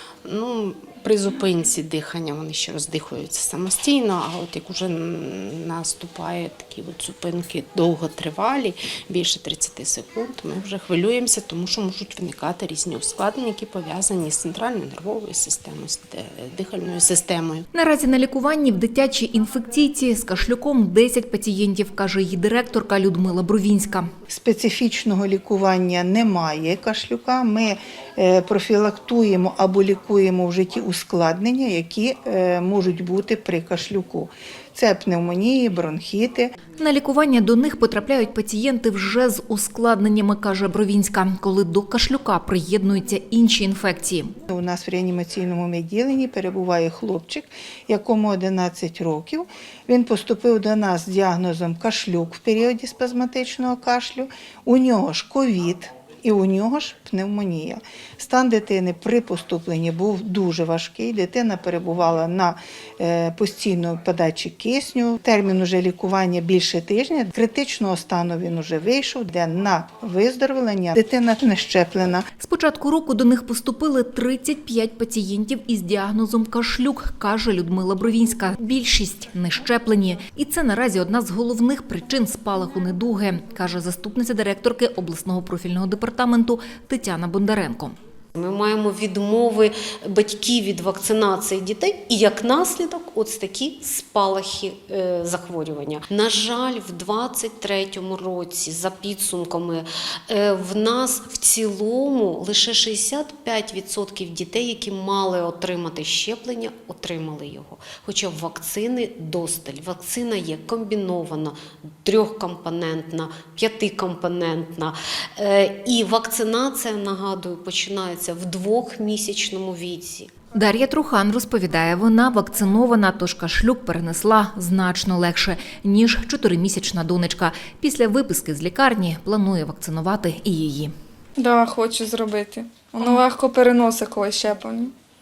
Ну, при зупинці дихання вони ще роздихуються самостійно, а от як вже наступає такі от зупинки довготривалі, більше 30 секунд, ми вже хвилюємося, тому що можуть виникати різні ускладнення, які пов'язані з центральною нервовою системою, з дихальною системою. Наразі на лікуванні в дитячій інфекційці з кашлюком 10 пацієнтів, каже її директорка Людмила Брувінська. Специфічного лікування немає кашлюка. Ми е, профілактуємо або лікуємо в житті ускладнення, які е, можуть бути при кашлюку. Це пневмонії, бронхіти. На лікування до них потрапляють пацієнти вже з ускладненнями, каже Бровінська, коли до кашлюка приєднуються інші інфекції. У нас в реанімаційному відділенні перебуває хлопчик, якому 11 років. Він поступив до нас з діагнозом кашлюк в періоді спазматичного кашлю. У нього ж ковід. І у нього ж пневмонія. Стан дитини при поступленні був дуже важкий. Дитина перебувала на е, постійній подачі кисню. Термін уже лікування більше тижня. Критичного стану він уже вийшов, де на виздоровлення дитина не щеплена. З початку року до них поступили 35 пацієнтів із діагнозом кашлюк, каже Людмила Бровінська. Більшість не щеплені. І це наразі одна з головних причин спалаху недуги, каже заступниця директорки обласного профільного департаменту Тетяна Бондаренко. Ми маємо відмови батьків від вакцинації дітей, і як наслідок, ось такі спалахи е, захворювання. На жаль, в 23-му році, за підсумками, е, в нас в цілому лише 65% дітей, які мали отримати щеплення, отримали його. Хоча вакцини досталь. Вакцина є комбінована, трьохкомпонентна, п'ятикомпонентна. Е, І вакцинація, нагадую, починається в двохмісячному віці. Дар'я Трухан розповідає, вона вакцинована, тож кашлюк перенесла значно легше, ніж чотиримісячна донечка. Після виписки з лікарні планує вакцинувати і її. Да, хочу зробити. Воно легко переносить коли щеплення.